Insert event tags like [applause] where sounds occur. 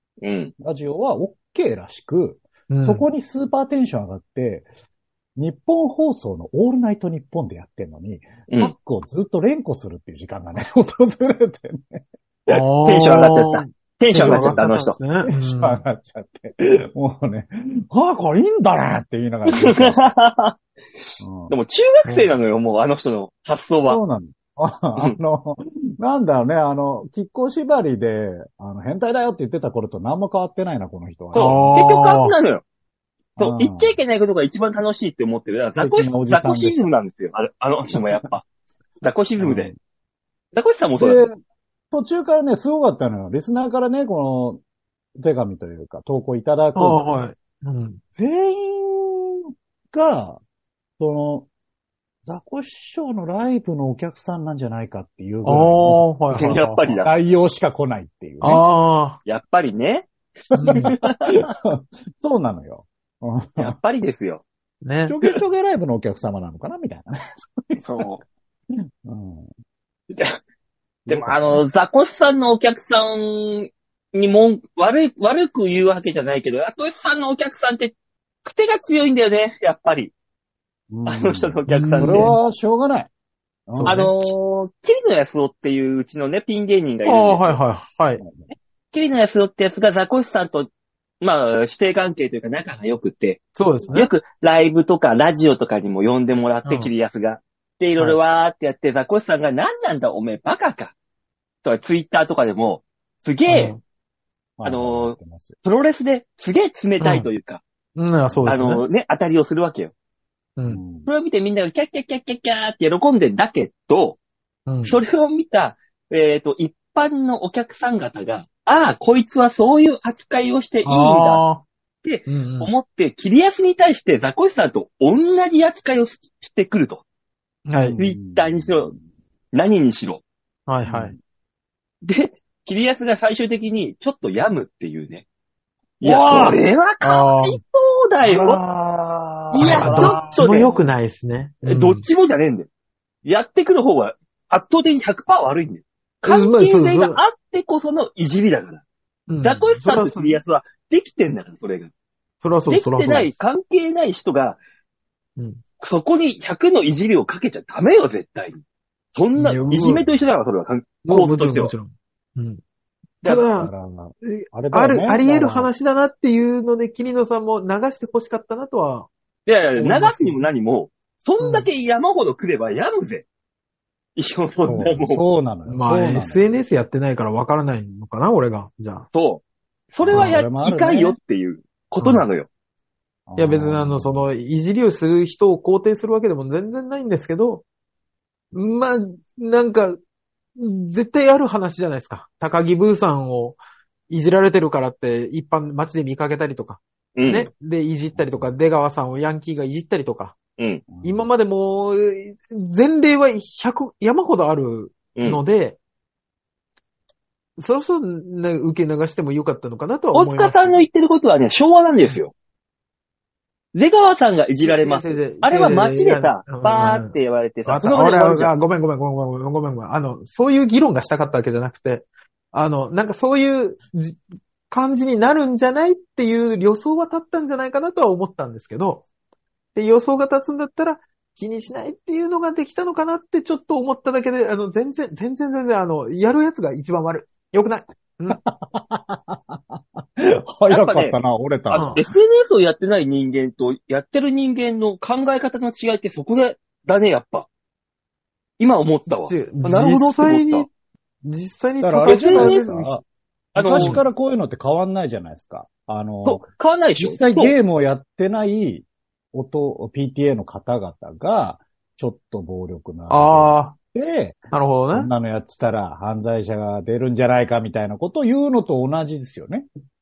けうん。ど、ラジオは OK らしく、うんそこにスーパーテンション上がって、日本放送のオールナイト日本でやってんのに、うパッん。クをずっと連呼するっていう時間がね、 [laughs] 訪れてね、テンション上がっちゃった。テンション上がっちゃった、あの人。テンション上がっちゃったんですね。上がっちゃって、もうね、ああ、これいいんだねって言いな [laughs] がら、うんでも中学生なのよ、もうあの人の発想はそ。うなんだ。ああの、なんだろうね、あの、亀甲縛りで、あの、変態だよって言ってた頃と何も変わってないな、この人は。そう。あー結局あんなのよ。そうう。ん言っちゃいけないことが一番楽しいって思ってる。だからザコシ素敵なおじさザんコでしたシズムなんですよ。あのあの人もやっぱ。ザコシズムうでん。ザコシさんもそうだよ。で、途中からね、すごかったのよ。リスナーからね、この、手紙というか、投稿いただくあ。あ、はい。うん。全員が、その、ザコシショウのライブのお客さんなんじゃないかっていうぐあらいのあ、はいはいはい。やっぱりだ。概要しか来ないっていう、ね。ああ。やっぱりね。うん [laughs] そうなのよ。うんやっぱりですよ。ねち。ょげちょげライブのお客様なのかなみたいなね。そう。うん [laughs] でも、あの、ザコシさんのお客さんにもん、悪い、悪く言うわけじゃないけど、ザコシさんのお客さんって、癖が強いんだよね、やっぱり。うんあの人のお客さんそでれ。はしょうがない。そうねあのー、キリノヤスオっていううちのね、ピン芸人が [laughs] いあるんあ、ですはいはいはい。キリノヤスオってやつがザコシさんと、まあ、指定関係というか仲が良くて、そうですよね。くライブとかラジオとかにも呼んでもらって、うんキリヤスが。で、いろいろわーってやって、ザコシさんが何なんだおめえバカか。とか、ツイッターとかでも、すげえ、あのーー、プロレスですげえ冷たいというか、うん、うんそうであすね。のね、当たりをするわけよ。う。うんんそれを見てみんながキャッキャッキャッキャッキャーって喜んでんだけど、うん。それを見た、えっ、と、一般のお客さん方が、ああ、こいつはそういう扱いをしていいんだああてうんうんと思って、切り安に対してザコシさんと同じ扱いをししてくると。はい。ツイッターにしろ何にしろ。はいはい。で、切り安が最終的にちょっと病むっていうね。いおや、ーこれはかわいそうだよ。あいやちょっどっちも良くないですね。えどっちちもじゃねえんだよ。やってくる方は圧倒的に100%悪いんだよ。うん関まあ係そうそう性があってこそのいじりだから。ザコシさんとそクリアスはできてんだから、それが。りゃそうでですそきりてゃそうですない、関係ない人がうん、そこに100のいじりをかけちゃダメよ、絶対に。そんな、いやもういじめと一緒だから、それは。かんもう構図もとしちろんてはもちろん。うん。だたかだだか、らまあえあれだあよねる、あり得る。話だなっていうので、キリノさんも流して欲しかったなとは。いやいや、流すにも何も、そんだけ山ほど来れば病むぜ。いや、もそううね、もう、そうなのよ。まそうあ、なのよ SNS やってないからわからないのかな、俺が。じゃあ。そう。それはや、それもあるいねかんよっていうことなのよ。いや別にあの、そ、の、いじりをする人を肯定するわけでも全然ないんですけど、まあ、なんか、絶対ある話じゃないですか。高木ブーさんをいじられてるからって一般街で見かけたりとか、うん。ね。で、いじったりとか、出川さんをヤンキーがいじったりとか、うん。今までもう、前例は100、山ほどあるうん。ので、そろそろ、ね、受け流してもよかったのかなとは大思いま塚す。さんの言ってることはね、昭和なんですよ。出川さんがいじられます。すあれは街でさ、バーってて言われてわかさ、っそたの場で俺終わるじゃは、ん。ごめんごめんごめんごめんごめんごめん。あの、そういう議論がしたかったわけじゃなくて、あの、なんかそういうじ感じになるんじゃないっていう予想は立ったんじゃないかなとは思ったんですけど、で、予想が立つんだったら、気にしないっていうのができたのかなってちょっと思っただけで、あの、全然、全然全然、あの、やるやつが一番悪い。よくない。早かったな、折れたあなの SNS をやってない人間と、やってる人間の考え方の違いってそこで、だね、やっぱ。今思ったわ。なるほどって実思った際に、実際にだからあれじゃないです SNS か。あの昔からこういうのって変わんないじゃないですか。あのそ、う、買わないでしょ。実際そうゲームをやってない音、PTA の方々が、ちょっと暴力な。あで、あ、なるほどこねん。なのやってたら犯罪者が出るんじゃないかみたいなことを言うのと同じですよね。